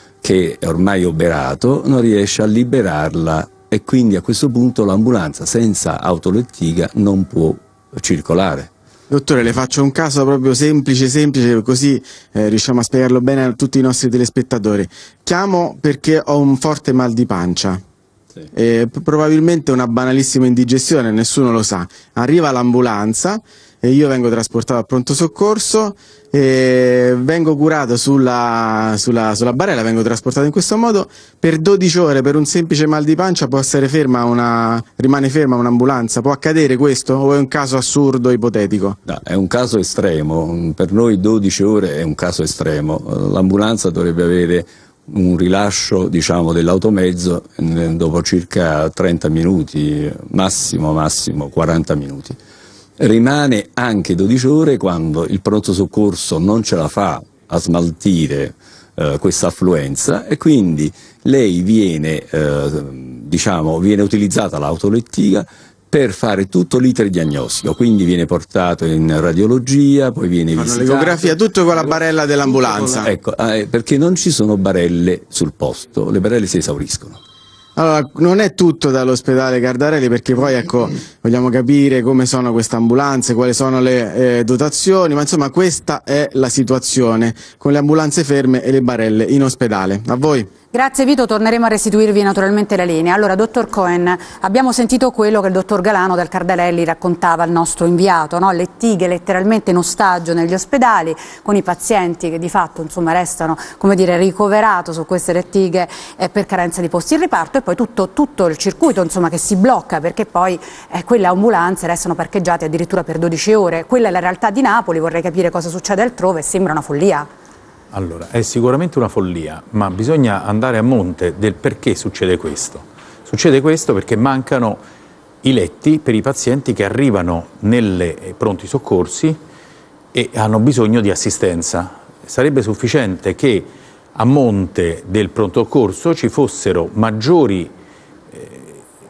che è ormai oberato, non riesce a liberarla e quindi a questo punto l'ambulanza senza autolettiga non può circolare. Dottore, le faccio un caso proprio semplice, semplice, così eh, riusciamo a spiegarlo bene a tutti i nostri telespettatori. Chiamo perché ho un forte mal di pancia. Eh, p- probabilmente una banalissima indigestione, nessuno lo sa. Arriva l'ambulanza io vengo trasportato al pronto soccorso, vengo curato sulla, sulla, sulla barella, vengo trasportato in questo modo. Per 12 ore, per un semplice mal di pancia, può essere ferma una, rimane ferma un'ambulanza. Può accadere questo o è un caso assurdo, ipotetico? No, è un caso estremo, per noi 12 ore è un caso estremo. L'ambulanza dovrebbe avere un rilascio diciamo, dell'automezzo dopo circa 30 minuti, massimo massimo 40 minuti. Rimane anche 12 ore quando il pronto soccorso non ce la fa a smaltire eh, questa affluenza e quindi lei viene, eh, diciamo, viene utilizzata l'autolettiga per fare tutto l'iter diagnostico, quindi viene portato in radiologia, poi viene Fanno visitato. l'ecografia, tutto con la barella dell'ambulanza. Ecco, eh, perché non ci sono barelle sul posto, le barelle si esauriscono. Allora, non è tutto dall'ospedale Cardarelli perché poi ecco, vogliamo capire come sono queste ambulanze, quali sono le eh, dotazioni, ma insomma questa è la situazione con le ambulanze ferme e le barelle in ospedale. A voi? Grazie Vito, torneremo a restituirvi naturalmente la linea. Allora, dottor Cohen, abbiamo sentito quello che il dottor Galano del Cardarelli raccontava al nostro inviato, no? le tighe letteralmente in ostaggio negli ospedali, con i pazienti che di fatto insomma, restano come dire, ricoverato su queste lettighe eh, per carenza di posti in riparto e poi tutto, tutto il circuito insomma, che si blocca perché poi eh, quelle ambulanze restano parcheggiate addirittura per 12 ore. Quella è la realtà di Napoli, vorrei capire cosa succede altrove, sembra una follia. Allora, è sicuramente una follia, ma bisogna andare a monte del perché succede questo. Succede questo perché mancano i letti per i pazienti che arrivano nei pronti soccorsi e hanno bisogno di assistenza. Sarebbe sufficiente che a monte del pronto soccorso ci fossero maggiori eh,